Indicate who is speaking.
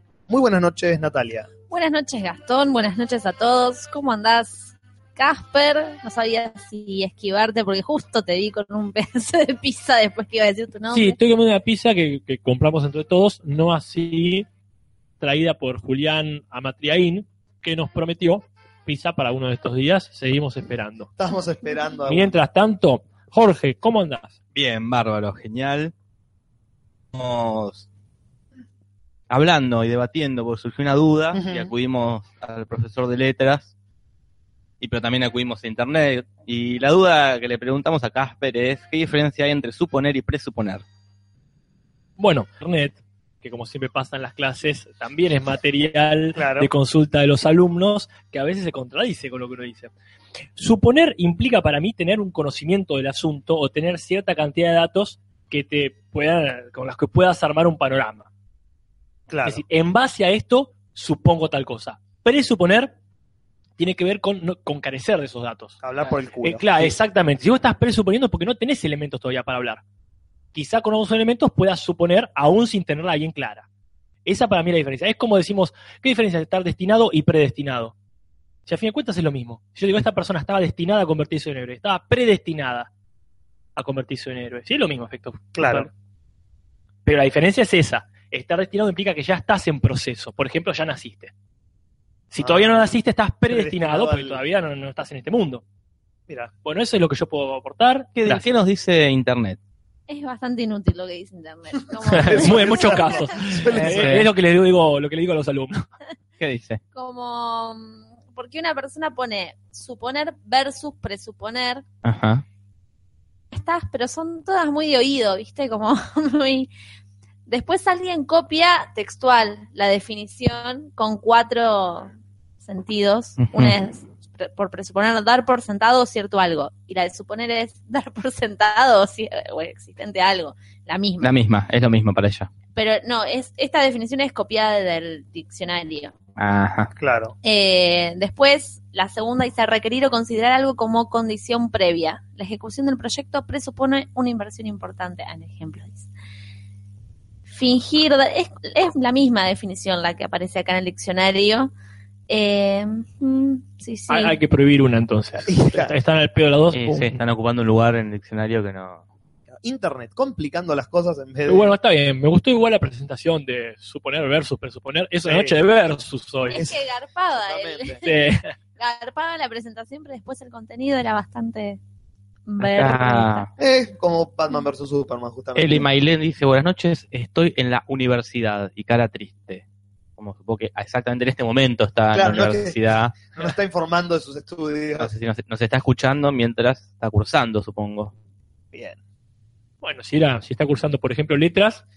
Speaker 1: Muy buenas noches, Natalia.
Speaker 2: Buenas noches, Gastón. Buenas noches a todos. ¿Cómo andás? Casper, no sabía si esquivarte porque justo te vi con un pedazo de pizza después que iba a decir tu nombre.
Speaker 3: Sí, estoy comiendo una pizza que, que compramos entre todos, no así traída por Julián Amatriaín, que nos prometió pizza para uno de estos días. Seguimos esperando.
Speaker 1: Estamos esperando a
Speaker 3: Mientras tanto, Jorge, ¿cómo andás?
Speaker 4: Bien, bárbaro, genial. Estamos hablando y debatiendo porque surgió una duda
Speaker 1: Ujú.
Speaker 4: y acudimos al profesor de letras, y pero también acudimos a internet. Y la duda que le preguntamos a Casper es, ¿qué diferencia hay entre suponer y presuponer?
Speaker 3: Bueno, Internet, que como siempre pasa en las clases, también es material
Speaker 1: Claro.
Speaker 3: de consulta de los alumnos, que a veces se contradice con lo que uno dice. Suponer implica para mí tener un conocimiento del asunto o tener cierta cantidad de datos que te puedan, con las que puedas armar un panorama.
Speaker 1: Claro.
Speaker 3: Es decir, en base a esto, supongo tal cosa. Presuponer tiene que ver con, no- con carecer de esos datos.
Speaker 1: Hablar por el culo.
Speaker 3: Eh, claro, exactamente. Si vos estás presuponiendo es porque no tenés elementos todavía para hablar. Quizá con algunos elementos puedas suponer aún sin tenerla bien clara. Esa para mí es la diferencia. Es como decimos, ¿qué diferencia es estar destinado y predestinado? Si a fin de cuentas es lo mismo. Si yo digo, esta persona estaba destinada a convertirse en héroe, estaba predestinada a convertirse en héroe. Sí, es lo mismo, efecto.
Speaker 1: Claro.
Speaker 3: Pero la diferencia es esa. Estar destinado implica que ya estás en proceso. Por ejemplo, ya naciste. Si
Speaker 1: Ah.
Speaker 3: todavía no naciste, estás
Speaker 1: Predestinado
Speaker 3: predestinado porque
Speaker 1: al-
Speaker 3: todavía no- no estás en este mundo.
Speaker 1: Mira,
Speaker 3: Bueno, eso es lo que yo puedo aportar.
Speaker 4: ¿Qué, de-
Speaker 3: Gracias.
Speaker 4: ¿qué nos dice internet?
Speaker 2: Es bastante inútil lo que dice internet. Como,
Speaker 3: Mu- en muchos casos.
Speaker 1: suele
Speaker 3: Eh,
Speaker 1: ser.
Speaker 3: es lo que le digo, lo que le digo a los alumnos.
Speaker 4: ¿Qué dice?
Speaker 2: como, mm, porque una persona pone suponer versus presuponer.
Speaker 4: Ajá.
Speaker 2: Estas, pero son todas muy de oído, ¿viste? Como muy... Después alguien copia textual la definición con cuatro sentidos.
Speaker 4: Ujú.
Speaker 2: Una es, pre- por presuponer, dar por sentado cierto algo. Y la de suponer es dar por sentado o si- eh, o existente algo. La misma.
Speaker 4: La misma, es lo mismo para ella.
Speaker 2: Pero no, es, esta definición es copiada del diccionario.
Speaker 4: Ajá.
Speaker 1: Claro.
Speaker 2: Eh, después, la segunda dice requerir o considerar algo como condición previa. La ejecución del proyecto presupone una inversión importante. Al ejemplo, dice. Fingir, da- es, es la misma definición la que aparece acá en el diccionario. Eh, mm, sí, sí.
Speaker 3: Hay, hay que prohibir una entonces. Está- Están al pedo las dos.
Speaker 4: Eh,
Speaker 3: pum.
Speaker 4: sí, están ocupando un lugar en el diccionario que no...
Speaker 1: Internet complicando las cosas en vez de.
Speaker 3: Pero bueno, está bien. Me gustó igual la presentación de suponer versus presuponer. Es una
Speaker 1: Sí.
Speaker 3: noche de versus hoy.
Speaker 2: Es que garpaba, el,
Speaker 1: Exactamente.
Speaker 3: Este,
Speaker 2: garpaba la presentación, pero después el contenido era bastante... vergonzoso.
Speaker 4: Acá,
Speaker 1: Eh, como Batman vs Superman, justamente.
Speaker 4: Eli Mailén dice, buenas noches, estoy en la universidad y cara triste. Como supongo que exactamente en este momento está
Speaker 1: Claro,
Speaker 4: en
Speaker 1: no
Speaker 4: la
Speaker 1: es que-
Speaker 4: universidad.
Speaker 1: No está informando de sus estudios.
Speaker 4: No sé si nos, nos está escuchando mientras está cursando, supongo.
Speaker 1: Bien.
Speaker 3: bueno, si, era, si está cursando, por ejemplo, letras,